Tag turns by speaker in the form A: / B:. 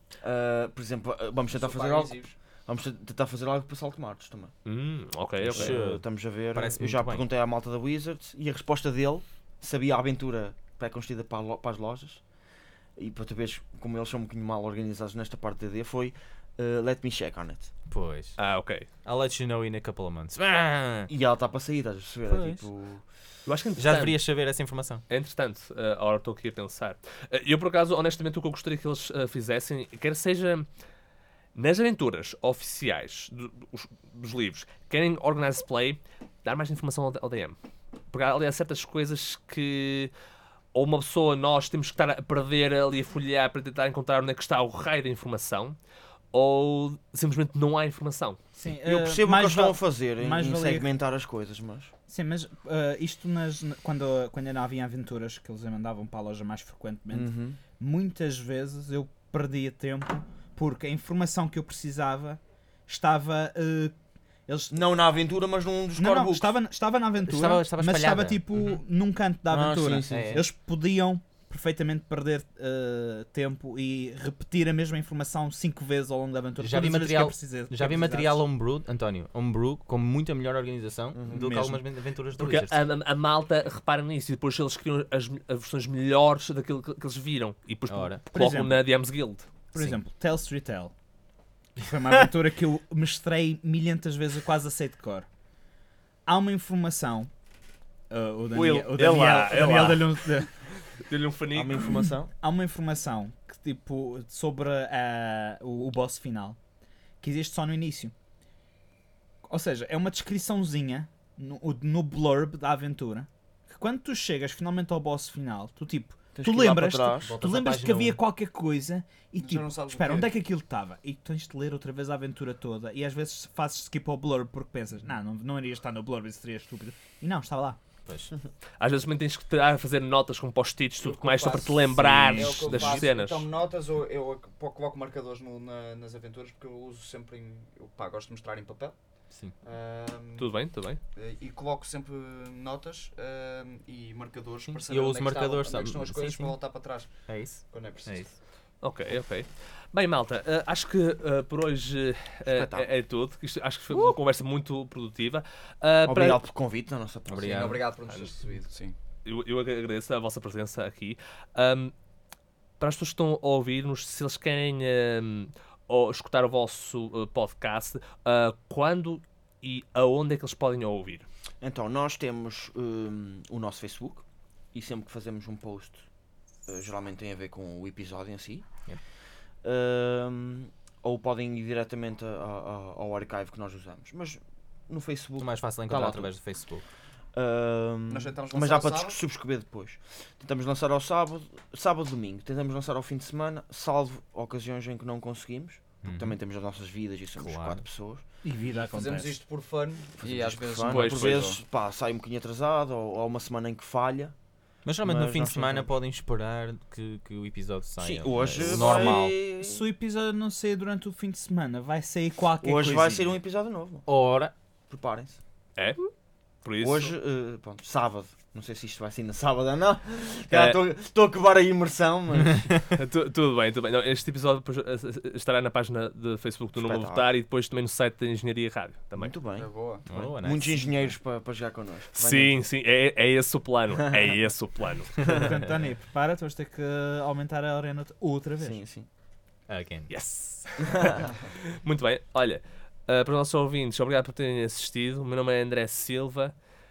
A: Ah, por exemplo, ah, vamos tentar fazer algo. Vamos t- tentar fazer algo para Salto Martes também.
B: Hum, ok, ok.
C: Sure.
A: Eh, Estamos a ver.
C: Parece
A: eu já
C: muito bem.
A: perguntei à malta da Wizards e a resposta dele sabia a aventura pré-construída para, a lo- para as lojas. E para tu veres como eles são um bocadinho mal organizados nesta parte da D foi eh, Let Me Check on It.
C: Pois.
B: Ah, ok.
C: I'll let you know in a couple of months. Ah!
A: E ela está para sair, estás a perceber? É
C: Pois.
A: tipo.
B: Eu acho que
C: Já
B: entretanto-
C: deverias saber essa informação.
B: Entretanto, eh, agora estou aqui a pensar. Eh, eu, por acaso, honestamente, o que eu gostaria que eles eh, fizessem, quer seja nas aventuras oficiais do- dos, dos livros, querem Organized Play, dar mais informação ao, ao DM. Porque há, ali há certas coisas que ou uma pessoa, nós, temos que estar a perder ali a folhear para tentar encontrar onde é que está o raio da informação, ou simplesmente não há informação.
D: Sim, eh,
A: Eu percebo o que
D: mais
A: eles estão
D: val-
A: a fazer em,
D: mais
A: em
D: valia-
A: segmentar as coisas, mas.
D: Sim, mas eh, isto nas, na- quando, quando ainda havia aventuras que eles mandavam para a loja mais frequentemente,
A: Uhum.
D: muitas vezes eu perdia tempo porque a informação que eu precisava estava. eh, eles,
A: Não na aventura, mas num dos
D: não,
A: core
D: não,
A: books.
D: estava, estava na aventura,
C: Estava- estava
D: mas estava
C: espalhada.
D: tipo
B: Uhum.
D: num canto da
A: Ah,
D: aventura.
A: sim, sim,
C: É.
A: sim.
D: Eles podiam perfeitamente perder eh, tempo e repetir a mesma informação cinco vezes ao longo da aventura.
C: Já vi
D: todas as vezes que
C: material-
D: eu precisei- que
C: Já
D: eu
C: vi
D: precisasse.
C: material homebrew, António, homebrew com muita melhor organização
A: Uhum.
C: do que
D: Mesmo.
C: algumas aventuras do
B: Porque a,
C: Wizards.
B: a- a malta repara nisso e depois eles criam as, as versões melhores daquilo que, que eles viram e depois
C: Ora.
D: Por
B: colocam
D: exemplo.
B: na DMs Guild.
D: Por
C: Sim.
D: exemplo, Tell Street Tell. Foi uma aventura que eu mestrei milhentas vezes, eu quase aceito de cor. Há uma informação. ah, o Daniel,
B: Will,
D: o
B: é lá, é
D: Daniel, o Daniel
B: lá.
D: deu-lhe um- de-
B: Deu-lhe um
A: Há
B: fanico.
A: uma informação.
D: há uma informação que, tipo, sobre ah, o, o boss final que existe só no início. Ou seja, é uma descriçãozinha no, o- no blurb da aventura que quando tu chegas finalmente ao boss final, tu tipo,
A: Tens que
D: tu
A: ir lá para
D: lembras-te
A: trás.
D: tu
C: Voltas à
D: lembras que
C: página
D: havia
C: um.
D: qualquer coisa e
E: já
D: tipo,
E: não sabes o
D: espera,
E: que é.
D: onde é que aquilo estava? E tens de ler outra vez a aventura toda e às vezes fazes skip ao blurb porque pensas, não, não, não iria estar no blurb, isso seria estúpido. E não, estava lá.
C: Pois.
B: Às vezes também tens que tirar, fazer notas com post-its, tudo que mais, só para te
C: faço,
B: lembrares
E: É o que eu
B: das
E: faço.
B: cenas.
E: Tomo notas ou eu ac- pô- coloco marcadores no- na- nas aventuras porque eu uso sempre em. Eu, pá, gosto de mostrar em papel.
C: Sim.
E: Ahm,
B: Tudo bem, tudo bem.
E: eh, E coloco sempre notas ahm, e marcadores
C: Sim,
E: para
C: e
E: saber
C: eu
E: onde
C: uso
E: é que estavam,
C: marcadores,
E: onde é que estão as
C: sabe?
E: coisas
C: Sim,
E: para
C: sim.
E: voltar para trás
C: É isso?
E: quando é preciso.
C: É isso.
B: Ok, ok. Bem, malta, eh, acho que eh, por hoje eh,
A: Espetáculo.
B: é, é tudo. Isto- acho que foi uma conversa muito produtiva. Ah, para-
A: Obrigado pelo convite na nossa parte.
E: Sim,
C: Obrigado.
E: Então, obrigado por nos teres recebido. Sim.
B: eu, eu agradeço a vossa presença aqui. Ahm, para as pessoas que estão a ouvir-nos, se eles querem ahm, ou escutar o vosso eh, podcast, ah, quando e aonde é que eles podem ouvir?
A: Então, nós temos hum, o nosso Facebook e sempre que fazemos um post, eh, geralmente tem a ver com o episódio em si.
C: Yep.
A: Hum, ou podem ir diretamente a- a- ao archive que nós usamos. Mas no Facebook.
C: Muito mais fácil é
A: Tá
C: encontrar
A: lá
C: através do Facebook.
A: hum,
E: Nós tentamos
A: mas
E: lançar
A: dá
E: ao
A: para
E: sábado.
A: subscrever depois. Tentamos lançar ao sábado, sábado, domingo. Tentamos lançar ao fim de semana, salvo ocasiões em que não conseguimos.
C: Uhum.
A: Porque Uhum. também temos as nossas vidas e somos
C: Claro.
A: quatro pessoas.
D: E vida acontece.
E: Fazemos isto por fun e
A: Fazemos
E: às
A: isto por
E: vezes
A: fã,
E: não
B: Pois,
A: por
B: pois,
A: vezes pá, sai um bocadinho atrasado ou há uma semana em que falha.
C: Mas geralmente
A: Mas
C: no fim de
A: nós
C: semana
A: tentamos.
C: podem esperar que, que o episódio saia.
A: Sim, hoje
C: É
A: vai-
C: o normal.
D: Se o episódio não sair durante o fim de semana, vai sair qualquer
A: Hoje
D: é coisinha.
A: vai ser um episódio novo.
C: Ora,
A: Preparem-se.
B: Por isso,
A: Hoje, eh, pronto, sábado. Não sei se isto vai ser na sábado ou não. Estou a acabar a imersão, mas.
B: tu- tudo bem, tudo bem. Não, este episódio depois, eh, eh, estará na página de Facebook do Número
A: Espetáculo.
B: Votar e depois também no site da Engenharia Rádio. Também.
A: Muito bem.
E: É boa.
A: muito bem.
C: Boa, né? nice.
A: Muitos engenheiros para, para jogar connosco. Vai
B: Sim, sim, é, é esse o plano. É esse o plano.
D: Portanto, Tony, prepara-te, vais ter que eh, aumentar a arena outra
A: ter-
D: vez.
A: Sim, sim.
C: again.
B: Yes! Muito bem, olha, ah, para os nossos ouvintes, obrigado por terem assistido. O meu nome é André Silva